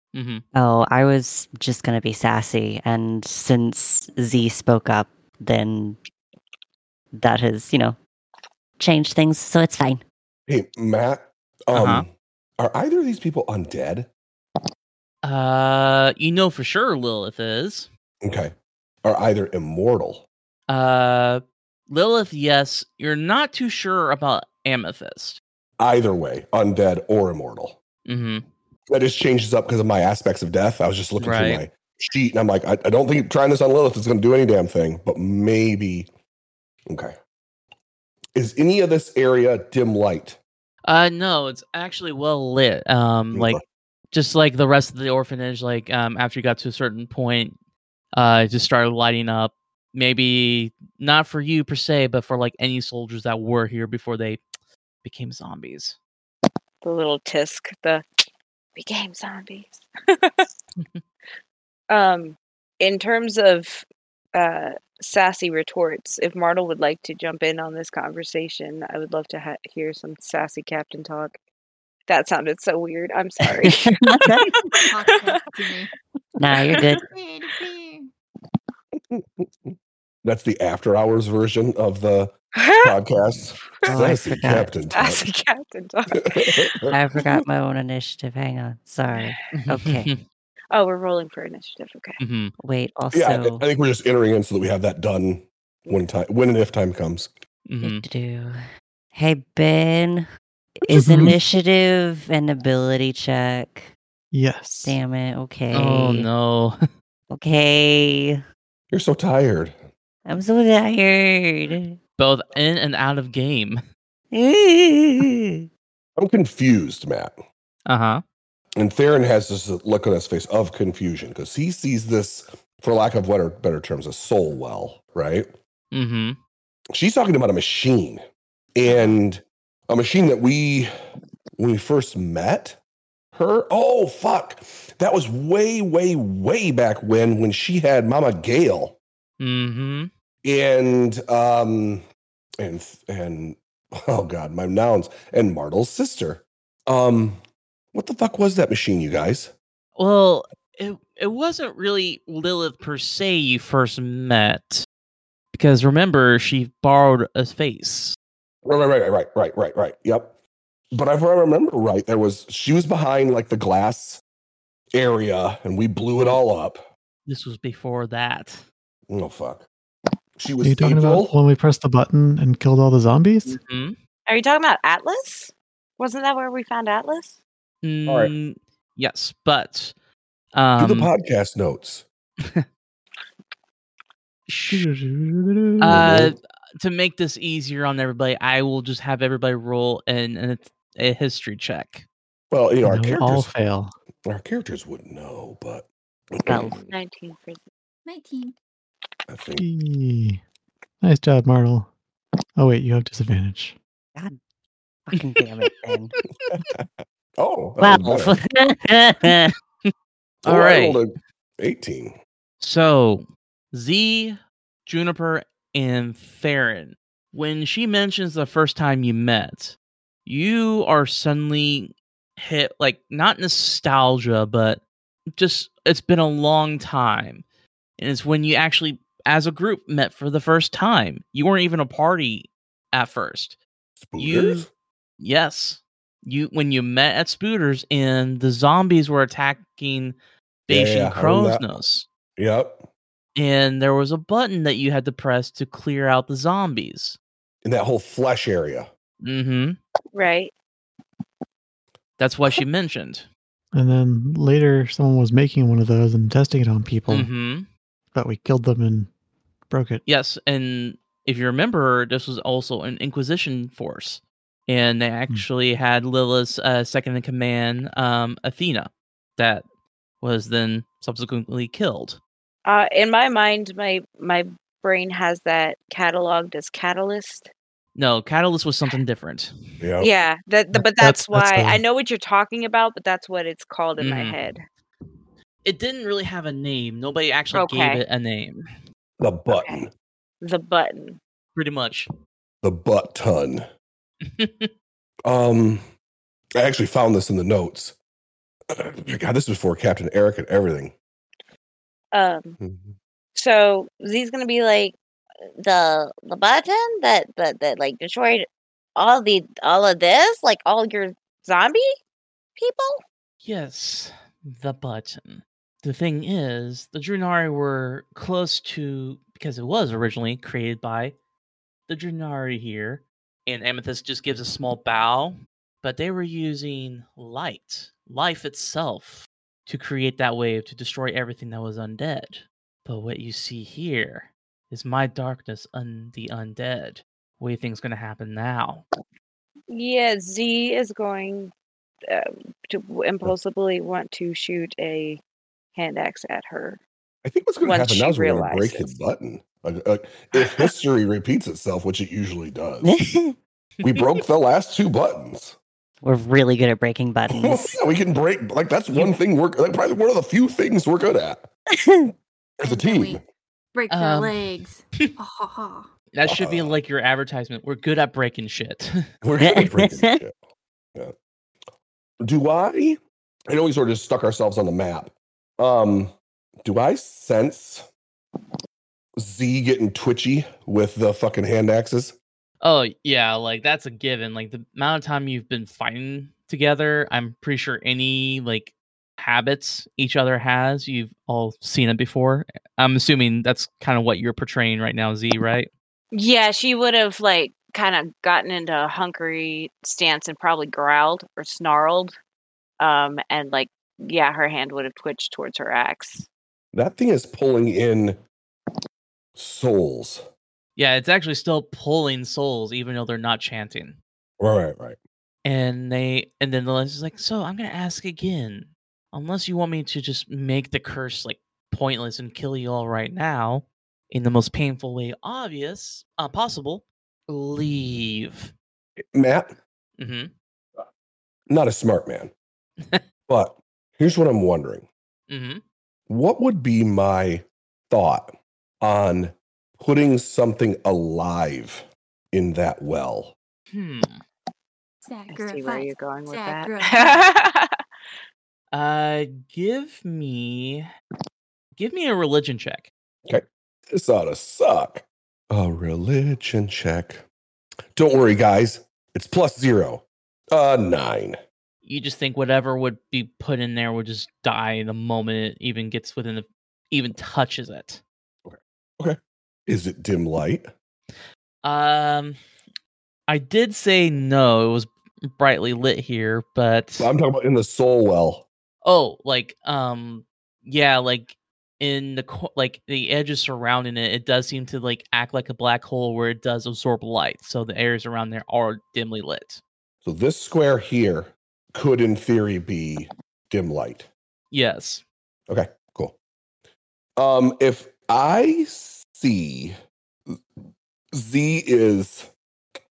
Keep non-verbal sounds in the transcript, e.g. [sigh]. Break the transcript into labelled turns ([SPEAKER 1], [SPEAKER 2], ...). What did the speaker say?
[SPEAKER 1] Mm-hmm.
[SPEAKER 2] Oh, I was just going to be sassy. And since Z spoke up, then that has, you know, changed things. So it's fine. [laughs]
[SPEAKER 3] Hey, Matt, um,
[SPEAKER 1] Uh-huh.
[SPEAKER 3] are either of these people undead?
[SPEAKER 1] Uh, you know for sure Lilith is.
[SPEAKER 3] Okay. Are either immortal?
[SPEAKER 1] Uh, Lilith, yes. You're not too sure about Amethyst.
[SPEAKER 3] Either way, undead or immortal.
[SPEAKER 1] Mm-hmm.
[SPEAKER 3] That just changes up because of my aspects of death. I was just looking
[SPEAKER 1] Right.
[SPEAKER 3] through my sheet and I'm like, I, I don't think trying this on Lilith is going to do any damn thing, but maybe. Okay. Is any of this area dim light?
[SPEAKER 1] Uh, no, it's actually well lit. Um,
[SPEAKER 3] Okay.
[SPEAKER 1] like just like the rest of the orphanage. Like, um, after you got to a certain point, uh, it just started lighting up. Maybe not for you per se, but for like any soldiers that were here before they became zombies.
[SPEAKER 4] The little tisk, the we became zombies. um, in terms of uh, sassy retorts, if Martel would like to jump in on this conversation, I would love to ha- hear some sassy captain talk. That sounded so weird. I'm sorry.
[SPEAKER 2] [laughs]
[SPEAKER 5] Podcast to me.
[SPEAKER 2] nah, you're good.
[SPEAKER 5] Read, read.
[SPEAKER 3] That's the after hours version of the podcast.
[SPEAKER 4] [laughs]
[SPEAKER 2] Oh, I
[SPEAKER 3] Sassy
[SPEAKER 2] forgot.
[SPEAKER 3] Captain Talk.
[SPEAKER 4] sassy [laughs] captain talk.
[SPEAKER 3] [laughs]
[SPEAKER 2] I forgot my own initiative. Hang on. Sorry.
[SPEAKER 1] [laughs]
[SPEAKER 2] Okay.
[SPEAKER 4] Oh, we're rolling for initiative. Okay.
[SPEAKER 1] hmm
[SPEAKER 2] Wait, also,
[SPEAKER 3] yeah, I- I think we're just entering in so that we have that done when time, when and if time comes.
[SPEAKER 1] hmm
[SPEAKER 2] need to do. Hey, Ben, is
[SPEAKER 6] Mhm.
[SPEAKER 2] initiative an ability check?
[SPEAKER 6] Yes.
[SPEAKER 2] Damn it. Okay.
[SPEAKER 1] Oh no. [laughs]
[SPEAKER 2] Okay.
[SPEAKER 3] You're so tired.
[SPEAKER 2] I'm so tired. [laughs]
[SPEAKER 1] Both in and out of game.
[SPEAKER 2] Ooh.
[SPEAKER 3] I'm confused, Matt.
[SPEAKER 1] Uh huh.
[SPEAKER 3] And Theron has this look on his face of confusion because he sees this, for lack of better, better terms, a soul well, right?
[SPEAKER 1] Mm-hmm.
[SPEAKER 3] She's talking about a machine and a machine that we, when we first met her, oh, fuck. That was way, way, way back when, when she had Mama Gail
[SPEAKER 1] Mm-hmm.
[SPEAKER 3] and, um, and, and, oh God, my nouns and Martel's sister. Um, what the fuck was that machine, you guys?
[SPEAKER 1] Well, it it wasn't really Lilith per se you first met. Because remember, she borrowed a face.
[SPEAKER 3] Right, right, right, right, right, right, right. Yep. But if I remember right, there was she was behind like the glass area, and we blew it all up.
[SPEAKER 1] This was before that.
[SPEAKER 3] Oh fuck. She
[SPEAKER 6] Are
[SPEAKER 3] was
[SPEAKER 6] you talking
[SPEAKER 3] April.
[SPEAKER 6] about when we pressed the button and killed all the zombies?
[SPEAKER 1] Mm-hmm.
[SPEAKER 4] Are you talking about Atlas? Wasn't that where we found Atlas?
[SPEAKER 3] right.
[SPEAKER 1] Mm, Yes, but
[SPEAKER 3] Do the
[SPEAKER 1] um,
[SPEAKER 3] podcast notes.
[SPEAKER 1] sh- uh,
[SPEAKER 3] Mhm.
[SPEAKER 1] to make this easier on everybody, I will just have everybody roll an, an a history check.
[SPEAKER 3] Well, you know, our
[SPEAKER 6] No, all
[SPEAKER 3] characters,
[SPEAKER 6] fail.
[SPEAKER 3] our characters wouldn't know, but
[SPEAKER 2] Well.
[SPEAKER 4] Nineteen for
[SPEAKER 5] 19.
[SPEAKER 3] [clears throat] I think
[SPEAKER 6] Eee. Nice job, Martel. Oh wait, you have disadvantage.
[SPEAKER 2] Fucking damn it, Ben.
[SPEAKER 3] Oh, that was better.
[SPEAKER 1] [laughs]
[SPEAKER 2] Twelve.
[SPEAKER 1] All
[SPEAKER 3] Oh, I
[SPEAKER 1] right.
[SPEAKER 3] rolled a 18.
[SPEAKER 1] So, Z, Juniper, and Theron, when she mentions the first time you met, you are suddenly hit like not nostalgia, but just it's been a long time. And it's when you actually, as a group, met for the first time. You weren't even a party at first. You-
[SPEAKER 3] Spookers?
[SPEAKER 1] Yes. You when you met at Spooters and the zombies were attacking
[SPEAKER 3] Yeah,
[SPEAKER 1] Bashan
[SPEAKER 3] yeah, I remember that.
[SPEAKER 1] Krosnos
[SPEAKER 3] Yep.
[SPEAKER 1] and there was a button that you had to press to clear out the zombies.
[SPEAKER 3] In that whole flesh area.
[SPEAKER 1] Mm-hmm.
[SPEAKER 4] right?
[SPEAKER 1] That's what [laughs] she mentioned.
[SPEAKER 6] And then later, someone was making one of those and testing it on people,
[SPEAKER 1] Mm-hmm.
[SPEAKER 6] but we killed them and broke it.
[SPEAKER 1] Yes, and if you remember, this was also an Inquisition force, and they actually had Lilith's uh, second in command, um, Athena, that was then subsequently killed.
[SPEAKER 4] Uh, in my mind, my my brain has that cataloged as catalyst.
[SPEAKER 1] No, Catalyst was [sighs] something different.
[SPEAKER 3] Yep.
[SPEAKER 4] Yeah, Oh. that,
[SPEAKER 6] That-
[SPEAKER 4] but
[SPEAKER 6] that's-
[SPEAKER 4] that's, why
[SPEAKER 6] that's
[SPEAKER 4] I
[SPEAKER 6] a-
[SPEAKER 4] know what you're talking about, but that's what it's called in my
[SPEAKER 1] Mhm.
[SPEAKER 4] head.
[SPEAKER 1] It didn't really have a name. Nobody actually
[SPEAKER 4] Okay.
[SPEAKER 1] gave it a name.
[SPEAKER 3] The button.
[SPEAKER 4] The button.
[SPEAKER 1] Pretty much.
[SPEAKER 3] The butt
[SPEAKER 4] [laughs]
[SPEAKER 3] ton. Um, I actually found this in the notes. [clears throat] God, this was for Captain Eric and everything.
[SPEAKER 4] Um, so Z's gonna be like the the button that that that like destroyed all the all of this, like all your zombie people.
[SPEAKER 1] Yes, the button. The thing is, the Drunari were close to because it was originally created by the Drunari here, and Amethyst just gives a small bow, but they were using light, life itself, to create that wave to destroy everything that was undead. But what you see here is my darkness and the undead. What do you think's gonna happen now?
[SPEAKER 4] Yeah, Z is going um, to w- impulsively want to shoot a hand axe at her.
[SPEAKER 3] I think what's going to
[SPEAKER 4] Once
[SPEAKER 3] happen
[SPEAKER 4] she
[SPEAKER 3] now is we're going to break the
[SPEAKER 4] realizes.
[SPEAKER 3] button. Like, like, if history repeats itself, which it usually
[SPEAKER 4] [laughs]
[SPEAKER 3] does, we broke the last two buttons.
[SPEAKER 2] [laughs] We're really good at breaking
[SPEAKER 3] yeah, [laughs]
[SPEAKER 2] buttons.
[SPEAKER 3] we can break. Like that's one thing we're like probably one of the few things we're good
[SPEAKER 4] [laughs]
[SPEAKER 3] at as a
[SPEAKER 5] And then we
[SPEAKER 3] team.
[SPEAKER 5] Break their
[SPEAKER 1] Um, [laughs]
[SPEAKER 5] legs. Ah, ha, ha.
[SPEAKER 1] That should be
[SPEAKER 3] Uh.
[SPEAKER 1] like your advertisement. We're good at breaking shit. [laughs]
[SPEAKER 3] We're good at breaking shit. Yeah. Do I? I know we sort of just stuck ourselves on the map. Um, do I sense Z getting twitchy with the fucking hand axes?
[SPEAKER 1] Oh yeah, like that's a given. Like the amount of time you've been fighting together, I'm pretty sure any like habits each other has, you've all seen it before. I'm assuming that's kind of what you're portraying right now, [laughs] Z, right?
[SPEAKER 4] Yeah, she would have like kind of gotten into a hunkery stance and probably growled or snarled. Um, and like, yeah, her hand would have twitched towards her axe.
[SPEAKER 3] That thing is pulling in souls.
[SPEAKER 1] Yeah, it's actually still pulling souls even though they're not chanting.
[SPEAKER 3] Right, right, right.
[SPEAKER 1] And they and then the lens is like, "So, I'm going to ask again. Unless you want me to just make the curse like pointless and kill you all right now in the most painful way obvious uh, possible, leave."
[SPEAKER 3] Matt,
[SPEAKER 1] Mm-hmm.
[SPEAKER 3] not a smart man. but here's what I'm wondering.
[SPEAKER 1] Mm-hmm.
[SPEAKER 3] what would be my thought on putting something alive in that well?
[SPEAKER 1] Hmm.
[SPEAKER 4] I see where
[SPEAKER 5] Sacrifice.
[SPEAKER 4] you're going with [laughs]
[SPEAKER 5] Sacrifice.
[SPEAKER 4] that.
[SPEAKER 1] Uh, give me, give me a religion check.
[SPEAKER 3] This ought to suck. A religion check. Don't worry, guys. It's plus zero. Uh, nine.
[SPEAKER 1] You just think whatever would be put in there would just die the moment it even gets within the, even touches it.
[SPEAKER 3] Is it dim light?
[SPEAKER 1] Um, I did say no. It was brightly lit here, but
[SPEAKER 3] I'm talking about in the soul well.
[SPEAKER 1] oh, like um, yeah, like in the co- like the edges surrounding it, it does seem to like act like a black hole where it does absorb light, so the areas around there are dimly lit.
[SPEAKER 3] So this square here could, in theory, be dim light.
[SPEAKER 1] Yes.
[SPEAKER 3] Okay, cool. Um, if I see Z is